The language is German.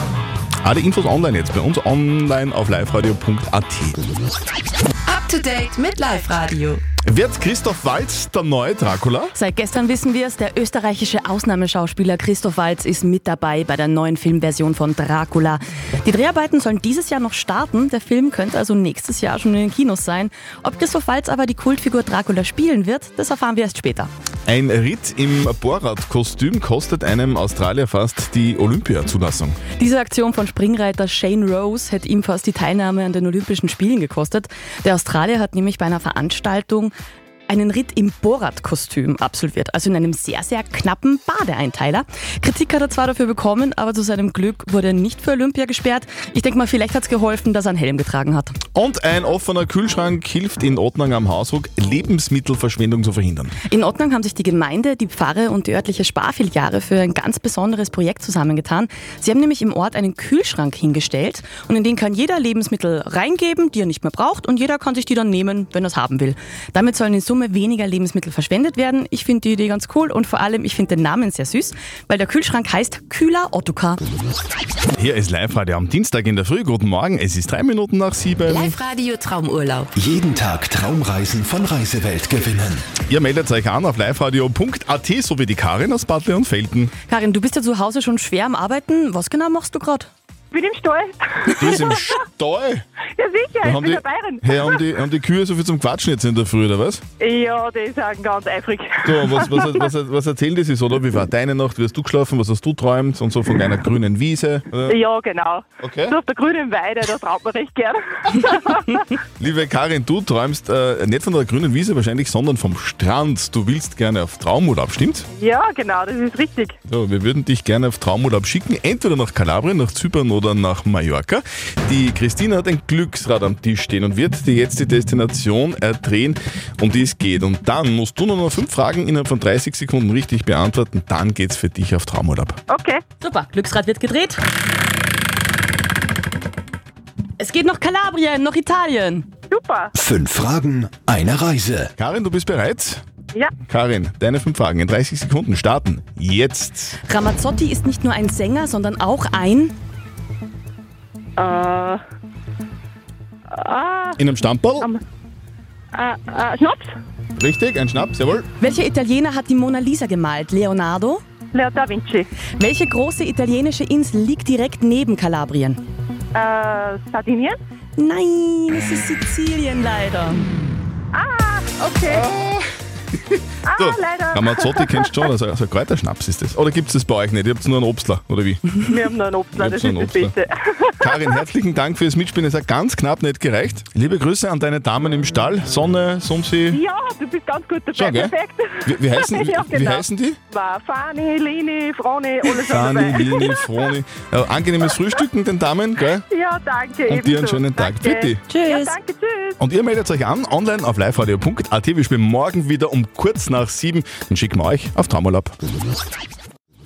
Alle Infos online jetzt bei uns online auf liveradio.at. Up to date mit Live Radio. Wird Christoph Walz der neue Dracula? Seit gestern wissen wir es, der österreichische Ausnahmeschauspieler Christoph Walz ist mit dabei bei der neuen Filmversion von Dracula. Die Dreharbeiten sollen dieses Jahr noch starten, der Film könnte also nächstes Jahr schon in den Kinos sein. Ob Christoph Walz aber die Kultfigur Dracula spielen wird, das erfahren wir erst später. Ein Ritt im Borat-Kostüm kostet einem Australier fast die Olympiazulassung. Diese Aktion von Springreiter Shane Rose hätte ihm fast die Teilnahme an den Olympischen Spielen gekostet. Der Australier hat nämlich bei einer Veranstaltung einen Ritt im Borat-Kostüm absolviert, also in einem sehr, sehr knappen Badeeinteiler. Kritik hat er zwar dafür bekommen, aber zu seinem Glück wurde er nicht für Olympia gesperrt. Ich denke mal, vielleicht hat es geholfen, dass er einen Helm getragen hat. Und ein offener Kühlschrank hilft in Ottnang am Hausruck, Lebensmittelverschwendung zu verhindern. In Ottnang haben sich die Gemeinde, die Pfarre und die örtliche Sparfiliale für ein ganz besonderes Projekt zusammengetan. Sie haben nämlich im Ort einen Kühlschrank hingestellt und in den kann jeder Lebensmittel reingeben, die er nicht mehr braucht und jeder kann sich die dann nehmen, wenn er es haben will. Damit sollen in Summe weniger Lebensmittel verschwendet werden. Ich finde die Idee ganz cool und vor allem, ich finde den Namen sehr süß, weil der Kühlschrank heißt Kühler Ottokar. Hier ist Live-Radio am Dienstag in der Früh. Guten Morgen, es ist drei Minuten nach sieben. Live Radio Traumurlaub. Jeden Tag Traumreisen von Reisewelt gewinnen. Ihr meldet euch an auf liveradio.at, so wie die Karin aus Bad Leonfelden. Karin, du bist ja zu Hause schon schwer am Arbeiten. Was genau machst du gerade? Bin im Stall. Die ist im Stall. Ja, sicher, Da ich bin die, der Bayern. hey, haben, die, haben die Kühe so viel zum Quatschen jetzt in der Früh, oder was? Ja, die sagen ganz eifrig. So, was, was, was, was, was erzählen die sich so, oder? Wie war deine Nacht? Wie hast du geschlafen? Was hast du träumt? Und so von einer grünen Wiese. Oder? Ja, genau. Okay. So auf der grünen Weide, da traut man recht gern. Liebe Karin, du träumst äh, nicht von der grünen Wiese wahrscheinlich, sondern vom Strand. Du willst gerne auf Traumurlaub, stimmt's? ja, genau, das ist richtig. So, wir würden dich gerne auf Traumurlaub schicken, entweder nach Kalabrien, nach Zypern oder nach Mallorca. Die Christine hat ein Glücksrad am Tisch stehen und wird dir jetzt die Destination erdrehen, um die es geht. Und dann musst du nur noch fünf Fragen innerhalb von 30 Sekunden richtig beantworten. Dann geht's für dich auf Traumurlaub. Okay. Super, Glücksrad wird gedreht. Es geht nach Kalabrien, nach Italien. Super. Fünf Fragen, eine Reise. Karin, du bist bereit? Ja. Karin, deine fünf Fragen in 30 Sekunden starten. Jetzt. Ramazzotti ist nicht nur ein Sänger, sondern auch ein. Äh, ah, In einem Stammball. ah, ah, Schnaps, Richtig, ein Schnaps, jawohl. Welcher Italiener hat die Mona Lisa gemalt? Leonardo? Leo da Vinci, Welche große italienische Insel liegt direkt neben Kalabrien? äh, Sardinien. Nein, es ist Sizilien leider. Ah, okay. Ah, So, leider. Ramazzotti kennst du schon, also, also Kräuterschnaps ist das. Oder gibt's das bei euch nicht? Ihr habt nur einen Obstler, oder wie? Wir haben noch einen Obstler, Ich das hab ist so das einen Beste. Karin, herzlichen Dank fürs Mitspielen. Es hat ganz knapp nicht gereicht. Liebe Grüße an deine Damen im Stall. Sonne, Sumsi. Ja, du bist ganz gut dabei. Schon, gell? Perfekt. Wie, wie, heißen, wie, ja, genau. wie heißen die? War Fanny, Lini, Froni, alles Dani, dabei. Lini, Froni. Ja, angenehmes Frühstücken den Damen, gell? Ja, danke. Und dir einen ebenso. schönen Tag. Danke. Bitte. Ja, Tschüss. danke, tschüss. Und ihr meldet euch an online auf liveradio.at. Wir spielen morgen wieder um kurz nach sieben. Dann schicken wir euch auf Traumurlaub.